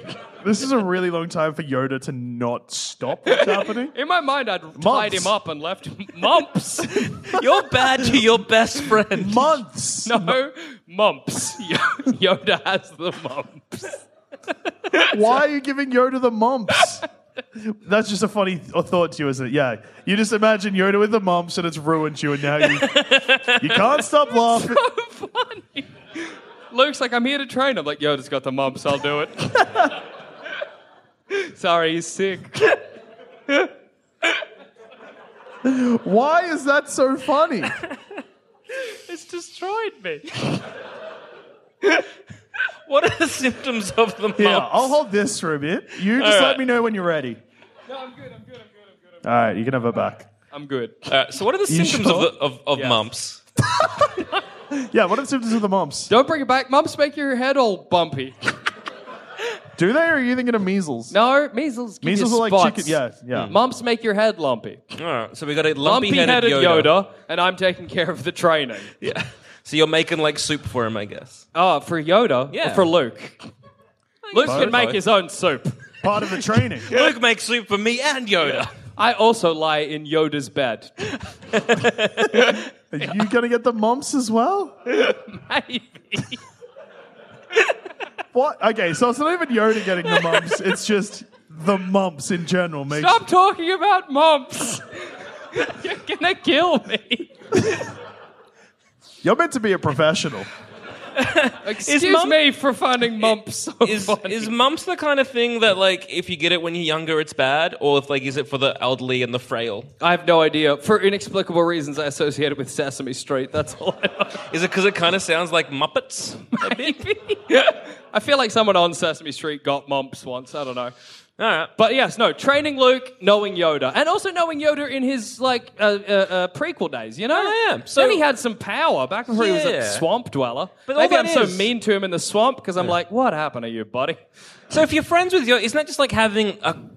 This is a really long time for Yoda to not stop what's happening. In my mind, I'd tied Mumps. him up and left him. Mumps? You're bad to your best friend. Months. No, mumps. Yoda has the mumps. Why are you giving Yoda the mumps? That's just a funny th- thought to you, isn't it? Yeah. You just imagine Yoda with the mumps and it's ruined you, and now you, you can't stop laughing. Funny. Luke's like, I'm here to train. I'm like, Yoda's got the mumps. I'll do it. Sorry, he's sick. Why is that so funny? It's destroyed me. What are the symptoms of the mumps? Yeah, I'll hold this for a bit. You just let right. me know when you're ready. No, I'm good. I'm good. I'm good. I'm good. All right, you can have her back. I'm good. All right, so what are the You symptoms sure? of, the, of, of Yes. mumps? Yeah, what are the symptoms of the mumps? Don't bring it back. Mumps make your head all bumpy. Do they, or are you thinking of measles? No, measles. Give measles you are like spots. Mm. chicken. Yeah, yeah. Mumps make your head lumpy. All right, so we got a lumpy-headed Yoda. Lumpy-headed Yoda. and I'm taking care of the training. Yeah. So you're making like soup for him, I guess. Oh, for Yoda? Yeah. Or for Luke? Luke Both. can make his own soup. Part of the training. Luke makes soup for me and Yoda. I also lie in Yoda's bed. Are you gonna get the mumps as well? What? Okay, so it's not even Yoda getting the mumps. It's just the mumps in general. Makes Stop talking about mumps. You're gonna kill me. You're meant to be a professional. Excuse mum- me for finding mumps so Is funny. is mumps the kind of thing that like if you get it when you're younger it's bad, or if like is it for the elderly and the frail? I have no idea. For inexplicable reasons, I associate it with Sesame Street. That's all I know. Is it because it kind of sounds like Muppets? A bit? I feel like someone on Sesame Street got mumps once. I don't know. All right. But yes, no, training Luke, knowing Yoda, and also knowing Yoda in his like uh, uh, uh, prequel days, you know. Oh, yeah. So- then he had some power back before he was a Yeah. swamp dweller. But all maybe that I'm so is- mean to him in the swamp because I'm like, what happened to you, buddy? So if you're friends with Yoda, isn't that just like having a?